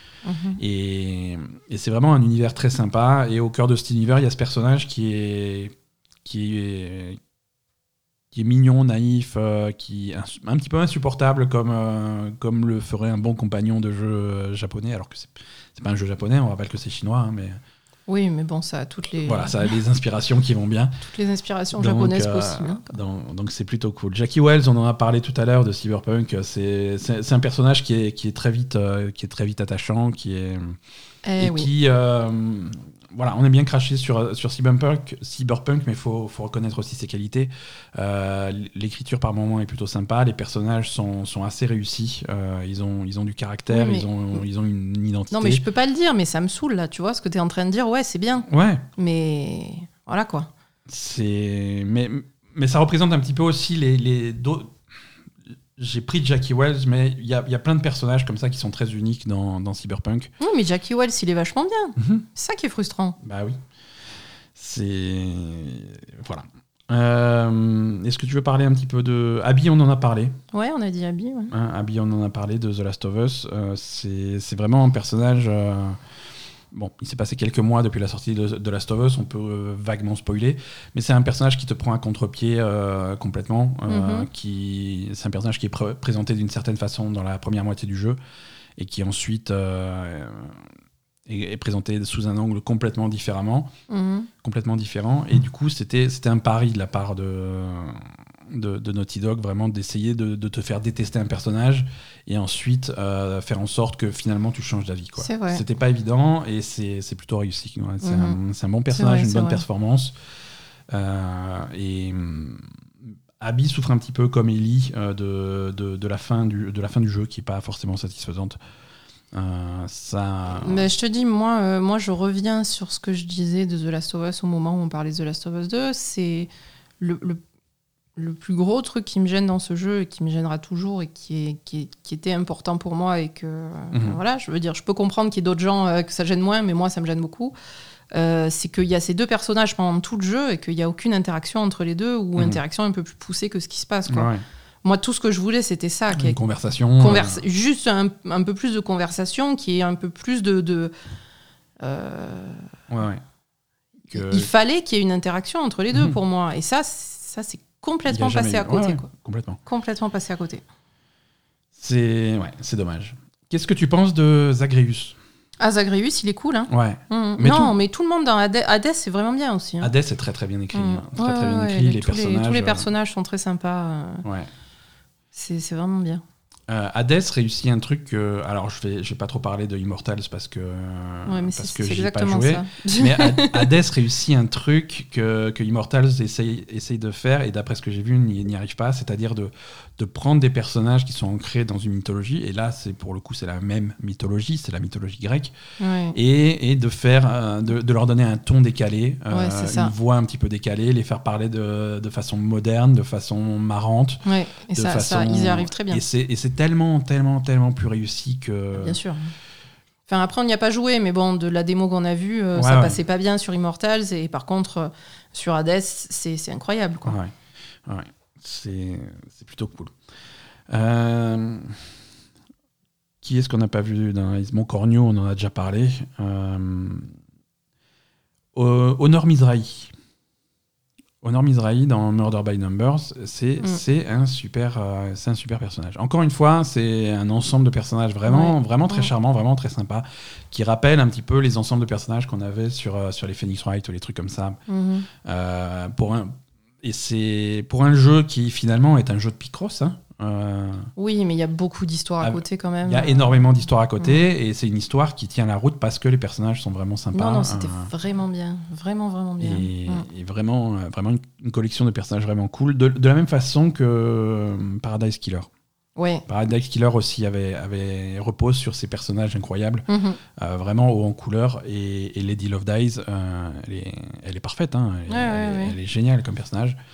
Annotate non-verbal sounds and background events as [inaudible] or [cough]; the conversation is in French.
Mhm. Et, et c'est vraiment un univers très sympa. Et au cœur de cet univers, il y a ce personnage qui est, qui est, qui est mignon, naïf, euh, qui est ins- un petit peu insupportable comme, euh, comme le ferait un bon compagnon de jeu euh, japonais. Alors que c'est c'est pas un jeu japonais, on rappelle que c'est chinois, hein, mais Oui, mais bon, ça a toutes les, Voilà, ça a des inspirations qui vont bien. toutes les inspirations Donc, japonaises euh, possibles. hein. dans- donc c'est plutôt cool. Jackie Wells, on en a parlé tout à l'heure de Cyberpunk. C'est c'est- c'est un personnage qui est, qui est très vite euh, qui est très vite attachant, qui est Eh et oui. qui euh, voilà, on est bien craché sur, sur Cyberpunk, Cyberpunk, mais faut, faut reconnaître aussi ses qualités. Euh, L'écriture par moment est plutôt sympa, les personnages sont, sont assez réussis, euh, ils, ont, ils ont du caractère, Oui, mais- ils, ont, ils ont une identité. Non, mais je peux pas le dire, mais ça me saoule là, tu vois, ce que tu es en train de dire, ouais, c'est bien, Ouais, mais voilà quoi. C'est mais mais ça représente un petit peu aussi les les d'au- j'ai pris Jackie Wells, mais il y a, il y a plein de personnages comme ça qui sont très uniques dans, dans Cyberpunk. Non, Mmh, mais Jackie Wells, il est vachement bien. Mhm. C'est ça qui est frustrant. Bah oui. C'est. Voilà. Euh, Est-ce que tu veux parler un petit peu de. Abby, on en a parlé. Ouais, on a dit Abby. ouais. hein, Abby, on en a parlé de The Last of Us. Euh, c'est c'est vraiment un personnage. euh, Bon, il s'est passé quelques mois depuis la sortie de, de Last of Us, on peut euh, vaguement spoiler, mais c'est un personnage qui te prend à contre-pied euh, complètement. euh, Mhm. qui C'est un personnage qui est pr- présenté d'une certaine façon dans la première moitié du jeu et qui ensuite euh, est, est présenté sous un angle complètement différemment Mhm. complètement différent. Et du coup, c'était c'était un pari de la part de, de, de Naughty Dog, vraiment d'essayer de, de te faire détester un personnage et ensuite euh, faire en sorte que finalement tu changes d'avis. quoi. C'est vrai. C'était pas évident et c'est c'est plutôt réussi. ouais. C'est Mhm. un, c'est un bon personnage, vrai, une c'est bonne vrai. performance. Euh, et. hum, Abby souffre un petit peu comme Ellie euh, de, de, de la fin du, de la fin du jeu qui est pas forcément satisfaisante. Euh, ça... Mais je te dis, moi, euh, moi, je reviens sur ce que je disais de The Last of Us au moment où on parlait de The Last of Us 2. C'est le, le- le plus gros truc qui me gêne dans ce jeu et qui me gênera toujours et qui, est, qui, est- qui était important pour moi. Et que, euh, Mhm. voilà, je veux dire, je peux comprendre qu'il y ait d'autres gens euh, que ça gêne moins, mais moi, ça me gêne beaucoup. Euh, c'est qu'il y a ces deux personnages pendant tout le jeu et qu'il n'y a aucune interaction entre les deux ou Mhm. interaction un peu plus poussée que ce qui se passe. Quoi. Ouais. Moi, tout ce que je voulais, c'était ça. qu'il y ait Une conversation. Converse- juste un, un peu plus de conversation, qui est un peu plus de. de, euh, euh, ouais, ouais. Que- Il fallait qu'il y ait une interaction entre les deux Mhm. pour moi. Et ça, c- ça c'est complètement Il y a jamais passé à eu- côté. ouais, ouais, quoi. Complètement. Complètement passé à côté. C'est ouais, c'est dommage. Qu'est-ce que tu penses de Zagreus Ah, Zagreus, il est cool. Hein. Ouais. Mhm. Mais non, tout- mais tout le monde dans Hades, Hades, c'est vraiment bien aussi. hein. Hades est très très bien écrit. Mhm. hein. Très Ouais, très ouais, bien ouais, écrit. les- Les, tous, les, personnages. tous les euh, personnages sont très sympas. euh, ouais. C'est c'est vraiment bien. Euh, Hades réussit un truc. que- alors je vais je vais pas trop parler de Immortals parce que Ouais, mais c'est parce que c'est j'y ai pas exactement joué. ça. Mais Had- Hades réussit un truc que, que Immortals essaye, essaye de faire, et d'après ce que j'ai vu, n'y n'y arrive pas, c'est-à-dire de, de prendre des personnages qui sont ancrés dans une mythologie, et là, c'est pour le coup, c'est la même mythologie, c'est la mythologie grecque, [laughs] Ouais. et, et de faire euh, de, de leur donner un ton décalé euh, Ouais, c'est ça. une voix un petit peu décalée les faire parler de, de façon moderne de façon marrante Ouais. Et de ça, ça, façon- ils y arrivent très bien. et c'est et c'est tellement tellement tellement plus réussi que Bien sûr. Enfin, après, on n'y a pas joué, mais bon, de la démo qu'on a vue, euh, Ouais, ça ouais. passait pas bien sur Immortals. Et par contre, euh, sur Hades, c'est c'est incroyable. Quoi. Ouais. Ouais. c'est c'est plutôt cool Euh, qui est-ce qu'on n'a pas vu dans Mon Cornio on en a déjà parlé euh... Ho- Honor Mizrahi Honor Mizrahi dans Murder by Numbers, c'est Mm. c'est un, super, euh, c'est un super personnage. Encore une fois, c'est un ensemble de personnages vraiment, vraiment très Ouais. charmant, vraiment très sympa, qui rappelle un petit peu les ensembles de personnages qu'on avait sur, euh, sur les Phoenix Wright ou les trucs comme ça. Mhm. Euh, pour un et c'est pour un jeu qui finalement est un jeu de Picross. hein, euh, Oui, mais il y a beaucoup d'histoires à Ah, côté quand Il même. y a énormément d'histoires à côté et c'est une histoire qui tient la route parce que les personnages sont vraiment sympas. Non, non, c'était euh, vraiment bien. Vraiment, vraiment bien. et, Mm. et vraiment, euh, vraiment une, une collection de personnages vraiment cool. De, de la même façon que euh, Paradise Killer. Ouais. [laughs] Paradise Killer aussi avait, avait repose sur ces personnages incroyables. Mhm. Euh, vraiment haut en couleur. Et, et Lady Love Dies, euh, elle, est, elle est parfaite. hein, elle, est- Ouais, ouais, elle est- ouais. elle est géniale comme personnage.